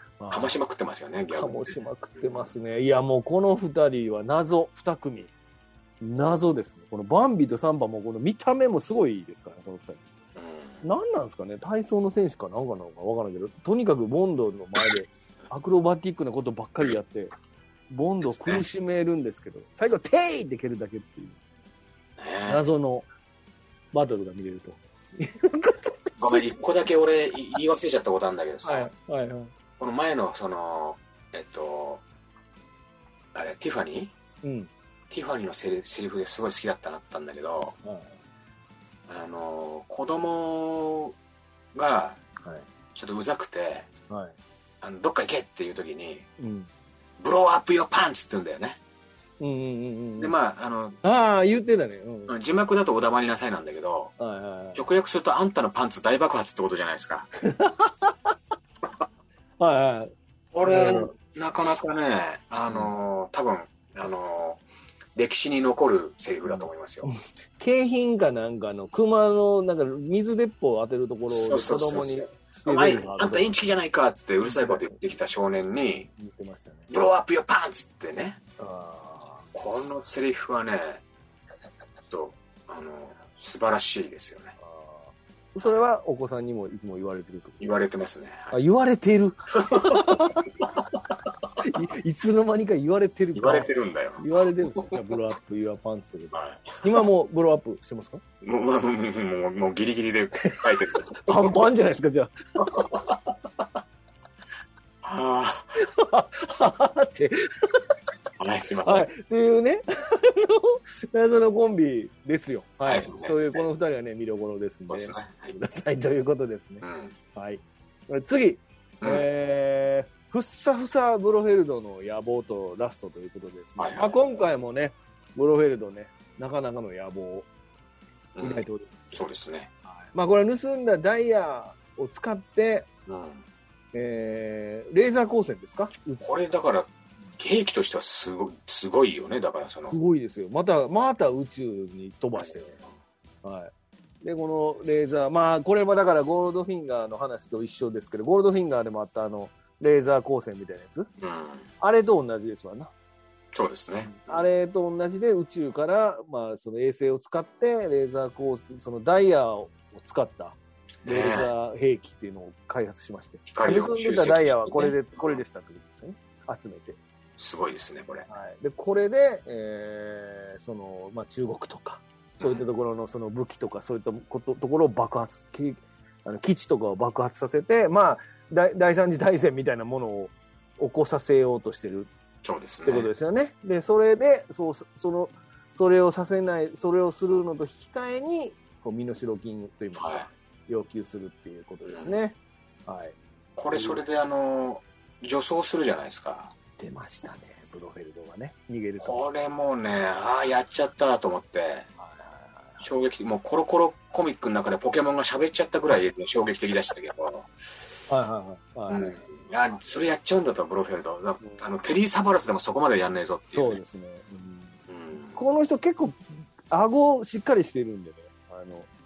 まあかましまくってますよねギャかグもしまくってますね。いや、もうこの二人は謎、二組。謎ですね。このバンビとサンバも、この見た目もすごいですから、この二人。うん何なんですかね体操の選手かなんかなのか分からんけどとにかくボンドの前でアクロバティックなことばっかりやってボンドを苦しめるんですけど最後「テイ!」って蹴るだけっていうねえ、謎のバトルが見れると。ごめん一個だけ俺い言い忘れちゃったことあるんだけどさ、いはいはいこの前のそのえっとあれティファニーうんティファニーのセリセリフですごい好きだったなったんだけど、はあの子供がはいちょっとうざくていはいあのどっか行けっていう時にうん「ブローアップよパンツ」って言うんだよね、うんうんうんうんでまああのああ言ってたねうんはい字幕だと「お黙りなさい」なんだけどはいはい直訳すると「あんたのパンツ大爆発」ってことじゃないですかはいはい俺、うんなかなかねあの多分あの歴史に残るセリフだと思いますよ、景品かなんかの熊のなんか水鉄砲を当てるところそをうそう子そうそ供うにお前あんたインチキじゃないかってうるさいこと言ってきた少年に言ってましたね「ブローアップよパンツ」ってねああこのセリフはね、えっと、あの、素晴らしいですよね。あーそれはお子さんにもいつも言われてると。言われてますね。あ言われてる い。いつの間にか言われてるか。言われてるんだよ。言われてるんですよ。じゃあブローアップ、ユアパンツってこはと。今もブローアップしてますかい。もう、もう、もうもう、もうギリギリで書 いてる。パンパンじゃないですか、じゃああ。って。あ、はい、すいませ ん。はい。っていうね、あの謎のコンビですよ。ははいい。そうですねそういう、この二人はね、見どころですんそうでですねね。。はい。はい、ということですねう。ん。はい。次、うんえーふっさふさブロフェルドの野望とラストということでですね、はいはいまあ、今回もね、ブロフェルドね、なかなかの野望をう抱いんております、そうですね。はいまあ、これは盗んだダイヤを使って、うん、えーレーザー光線ですかうこれだから兵器としてはすごいすごいよねだからそのすごいですよ。また、また宇宙に飛ばしてね。はい。で、このレーザー、まあ、これもだからゴールドフィンガーの話と一緒ですけど、ゴールドフィンガーでもあったあの、レーザー光線みたいなやつ。うん、あれと同じですわな。そうですねあれと同じで宇宙から、まあ、その衛星を使って、レーザー光線、そのダイヤを使ったねレーザー兵器っていうのを開発しまして。光を結んでたダイヤはこれで、これでしたってことですよね。集めて。すごいですねこれはい、でこれで、えーそのまあ、中国とかそういったところのその武器とかそういったことところを爆発きあの基地とかを爆発させて、まあ、第第三次大戦みたいなものを起こさせようとしてるそうですってねことですよね。でそれでそうそのそれをさせないそれをするのと引き換えにこう身代金といいますか、はい要求するっていうことですね。はい、これそれであの女装するじゃないですか出ましたねブロフェルドがね逃げると。これもうねああやっちゃったと思ってはい衝撃的もうコロコロコミックの中でポケモンが喋っちゃったぐらい衝撃的でしたけど、はいはいはうい、ん、あそれやっちゃうんだとブロフェルドだあのテリー・サバラスでもそこまでやんねえぞってい,、そううねですね。うんうんこの人結構顎をしっかりしてるんでねあの